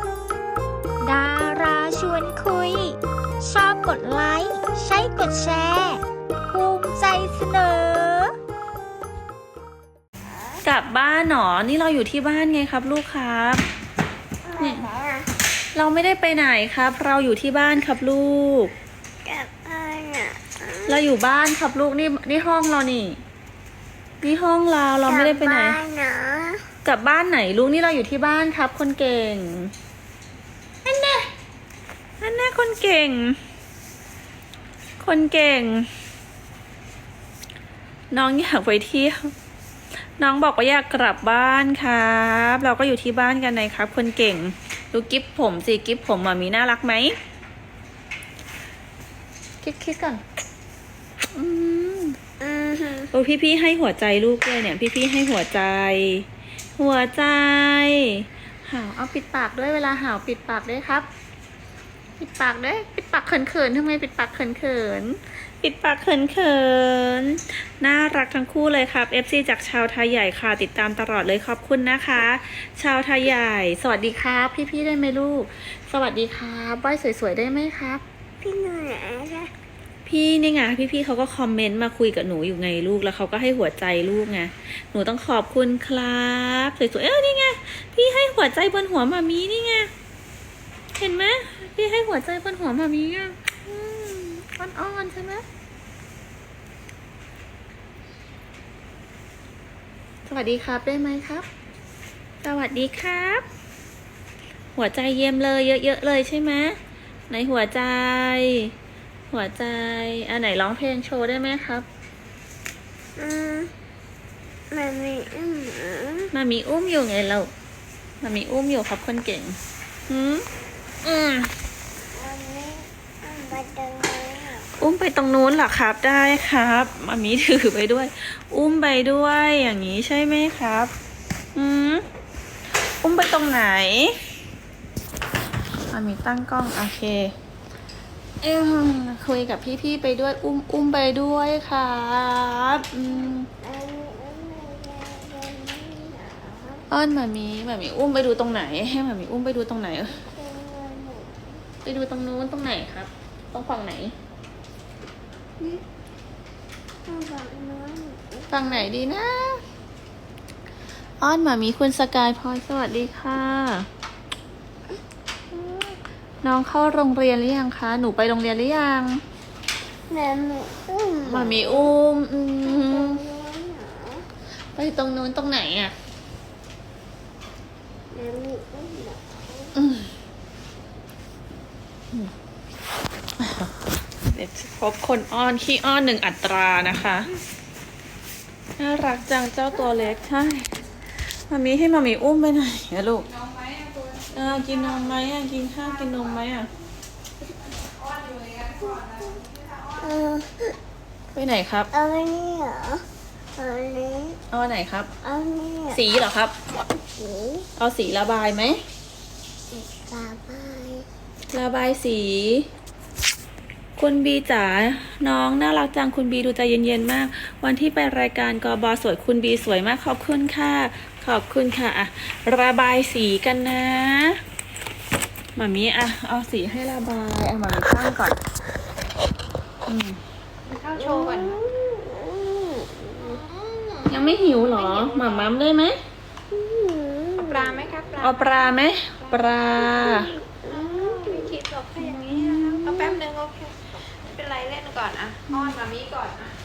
ดแชร์ภูมิใจเสนอกลับบ้านหนอนี่เราอยู่ที่บ้านไงครับ ลูกครับเนี่ยเราไม่ได้ไปไหนครับ เราอยู่ที่บ้านครับลูกกับบ้านอะเราอยู่บ้านครับลูกนี่นี่ห้องเรานี่นี่ห้องเราเราไม่ได้ไปไหนกับบ้านเนาะกลับบ้านไหนลูกนี่เราอยู่ที่บ้านครับ คนเก่งอันน่ะอันน่ะคนเก่ง คนเก่ง น้องอยากไปเที่ยวน้องบอกว่าอยากกลับบ้านครับ เราก็อยู่ที่บ้านกันนะครับ คนเก่ง ดูกิฟผมสิกิฟผมหมามีน่ารักไหมคิดคิดก่อนอืมอือหือโอ้พี่ๆให้หัวใจลูกเลยเนี่ย พี่ๆให้หัวใจ หัวใจหาวเอาปิดปากด้วยเวลาหาวปิดปากด้วยครับ ปิดปากด้วย ปิดปากเขินๆทำไมปิดปากเขินๆปิดปากเขินๆน่ารักทั้งคู่เลยครับ FC จากชาวไทยใหญ่ค่ะ ติดตามตลอดเลยขอบคุณนะคะ ชาวไทยใหญ่ สวัสดีครับ พี่ๆได้ไหมลูก สวัสดีครับไหว้สวยๆได้ไหมครับ พี่หนูไหนคะพี่นี่ไงพี่ๆเขาก็คอมเมนต์มาคุยกับหนูอยู่ไงลูกแล้วเขาก็ให้หัวใจลูกไงหนูต้องขอบคุณครับสวยๆเออนี่ไงพี่ให้หัวใจบนหัวมามีนี่ไงเห็นไหม พี่ให้หัวใจบนหัวมามีอะอืมอ่อนๆใช่ไหมสวัสดีครับได้ไหมครับ สวัสดีครับ หัวใจเยี่ยมเลยเยอะๆเลยใช่ไหมในหัวใจ หัวใจอันไหนร้องเพลงโชว์ได้ไหมครับอืมมันมีอืมมามีอุ้มอยู่ไงเรามามีอุ้มอยู่ครับคนเก่งหืมอืม มันมีอืมไปตรงนี้ อุ้มไปตรงนู้นเหรอครับได้ครับมามีถือไปด้วย อุ้มไปด้วยอย่างนี้ใช่ไหมครับ อืมอุ้มไปตรงไหนมามีตั้งกล้องโอเคอืมคุยกับพี่ๆไปด้วย อุ้มอุ้มไปด้วยครับอืมอืมไปตรงนี้นมามีมามีอุ้มไปดูตรงไหน ให้มามีอุ้มไปดูตรงไหน ไปดูตรงนู้นตรงไหนครับ ตรงฝั่งไหน ต้องบอกน้อง ฝั่งไหนดีนะ อ้อนหมามีคุณสกายพลอยสวัสดีค่ะ น้องเข้าโรงเรียนหรือยังคะ หนูไปโรงเรียนหรือยังมันมีอืมหมามีอุ้มอืตรงมนี้อะไปตรงนู้นตรงไหนอะมันมีอืมอะอืมเดี๋ยว พบคนอ้อนขี้อ้อนหนึ่งอัตรานะคะ น่ารักจังเจ้าตัวเล็กใช่มามีให้มามีอุ้มไปไหนอะลูกเออกินนมไหมอะกินข้าวกินนมไหมอะเออไปไหนครับเอาอันนี้เหรอเอาอันนี้เอาอันไหนครับ เอาอันนี้อะสีเหรอครับ สีเอาสีระบายไหมกาบายระบายสี คุณบีจ๋า น้องน่ารักจัง คุณบีดูใจเย็นๆมาก วันที่ไปรายการกอบอสวยคุณบีสวยมาก ขอบคุณค่ะ ขอบคุณค่ะอะระบายสีกันนะหมามีอะเอาสีให้ระบายเอาหมามีตั้งก่อน อืมข้าวโชว์ก่อน ยังไม่หิวเหรอ หมามัมได้ไหมเอาปลาไหมครับปลาเอาปลาไหม ปลา ไม่คิดหรอกแค่อย่างนี้นะครับเอาแป๊บนึงโอเคไม่ เป็นไรเล่นก่อนอะอ้อนมามีก่อนอะ